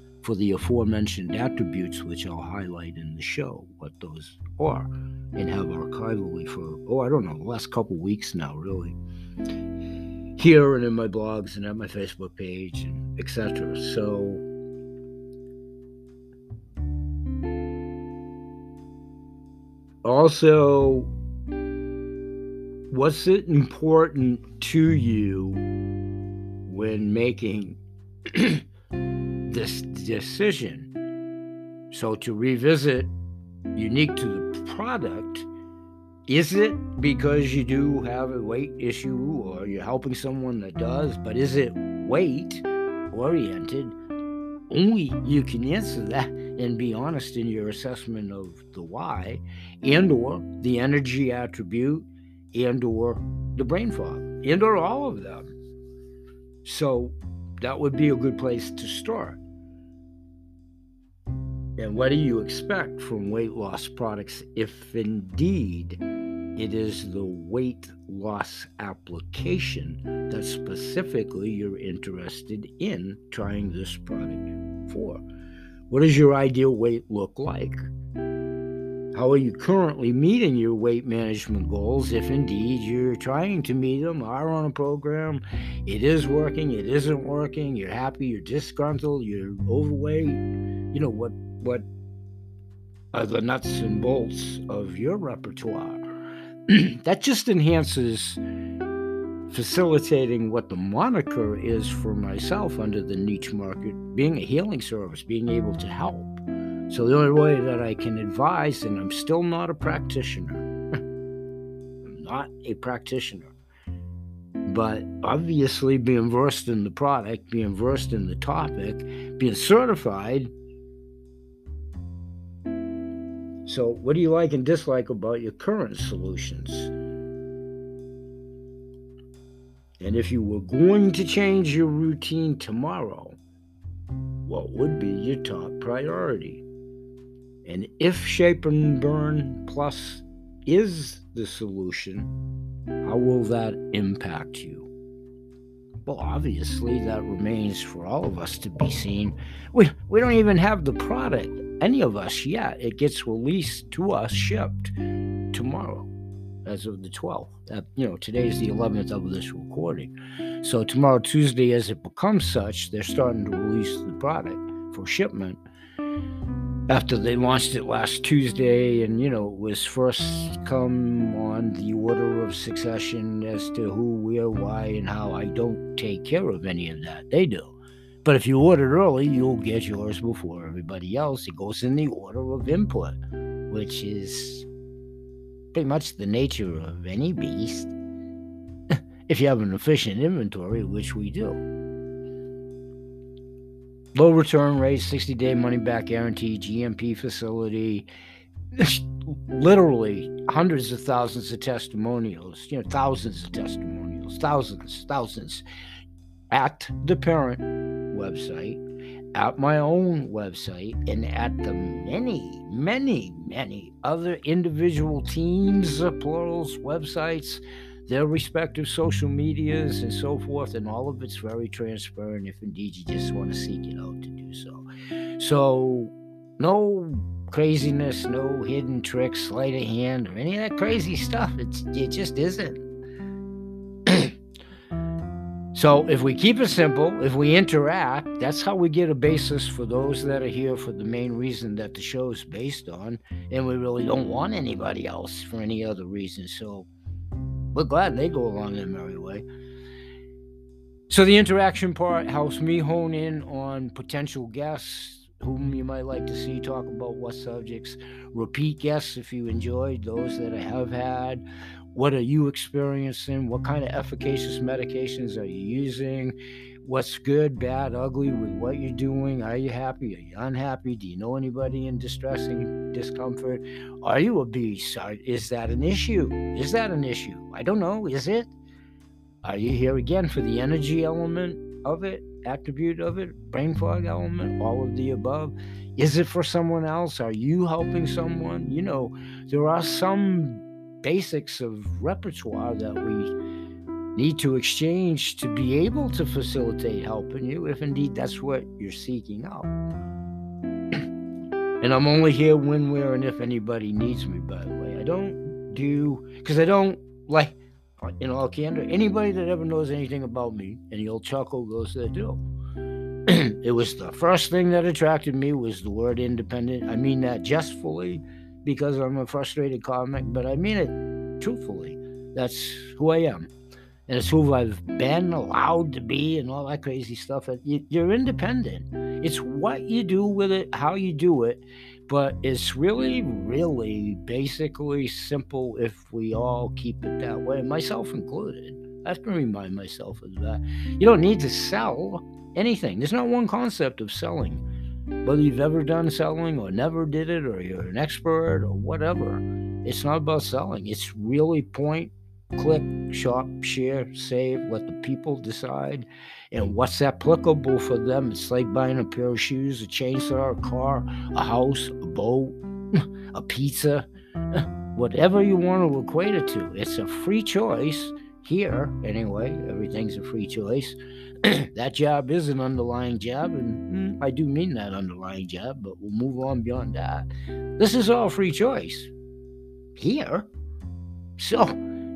for the aforementioned attributes, which I'll highlight in the show, what those are, and have archivally for, oh, I don't know, the last couple weeks now, really. Here and in my blogs and at my Facebook page, and etc. So, also what's it important to you when making this decision? So to revisit unique to the product, is it because you do have a weight issue or you're helping someone that does, but is it weight oriented? Only you can answer that and be honest in your assessment of the why and or the energy attribute and or the brain fog and or all of them so that would be a good place to start and what do you expect from weight loss products if indeed it is the weight loss application that specifically you're interested in trying this product for? What does your ideal weight look like? How are you currently meeting your weight management goals if indeed you're trying to meet them, are on a program, it is working, it isn't working, you're happy, you're disgruntled, you're overweight, you know, what what are the nuts and bolts of your repertoire? that just enhances facilitating what the moniker is for myself under the niche market, being a healing service, being able to help so the only way that I can advise, and I'm still not a practitioner, I'm not a practitioner, but obviously being versed in the product, being versed in the topic, being certified. So, what do you like and dislike about your current solutions? And if you were going to change your routine tomorrow, what would be your top priority? And if Shape and Burn Plus is the solution, how will that impact you? Well, obviously, that remains for all of us to be seen. We, we don't even have the product, any of us yet. It gets released to us, shipped tomorrow. as of the 12th. Uh, you know, today is the 11th of this recording. So tomorrow, Tuesday, as it becomes such, they're starting to release the product for shipment after they launched it last Tuesday, and you know, it was first come on the order of succession as to who, where, why, and how. I don't take care of any of that. They do. But if you order early, you'll get yours before everybody else. It goes in the order of input, which is pretty much the nature of any beast. if you have an efficient inventory, which we do. Low return rate, 60 day money back guarantee, GMP facility, literally hundreds of thousands of testimonials, you know, thousands of testimonials, thousands, thousands at the parent website, at my own website, and at the many, many, many other individual teams, uh, plurals, websites their respective social medias and so forth, and all of it's very transparent if indeed you just want to seek it out to do so. So, no craziness, no hidden tricks, sleight of hand, or any of that crazy stuff. It's, it just isn't. so, if we keep it simple, if we interact, that's how we get a basis for those that are here for the main reason that the show is based on, and we really don't want anybody else for any other reason. So, we're glad they go along their merry way. So the interaction part helps me hone in on potential guests whom you might like to see talk about what subjects. Repeat guests if you enjoyed those that I have had. What are you experiencing? What kind of efficacious medications are you using? What's good, bad, ugly with what you're doing. Are you happy? Are you unhappy? Do you know anybody in distressing discomfort? Are you a beast? Are, is that an issue? Is that an issue? I don't know. Is it? Are you here again for the energy element of it, attribute of it, brain fog element, all of the above? Is it for someone else? Are you helping someone? You know, there are some basics of repertoire that we need to exchange to be able to facilitate helping you if indeed that's what you're seeking out. and I'm only here when, where, and if anybody needs me, by the way. I don't do, because I don't like, in all candor, anybody that ever knows anything about me, and the old chuckle goes, they do. it was the first thing that attracted me was the word independent. I mean that jestfully because I'm a frustrated comic, but I mean it truthfully. That's who I am and it's who I've been allowed to be and all that crazy stuff. You're independent. It's what you do with it, how you do it, but it's really, really basically simple if we all keep it that way, myself included. I have to remind myself of that. You don't need to sell anything. There's not one concept of selling. Whether you've ever done selling or never did it, or you're an expert or whatever, it's not about selling. It's really point click, shop, share, save, let the people decide. And what's applicable for them? It's like buying a pair of shoes, a chainsaw, a car, a house, a boat, a pizza, whatever you want to equate it to. It's a free choice here, anyway. Everything's a free choice. that job is an underlying job, and mm, I do mean that underlying job, but we'll move on beyond that. This is all free choice here. So,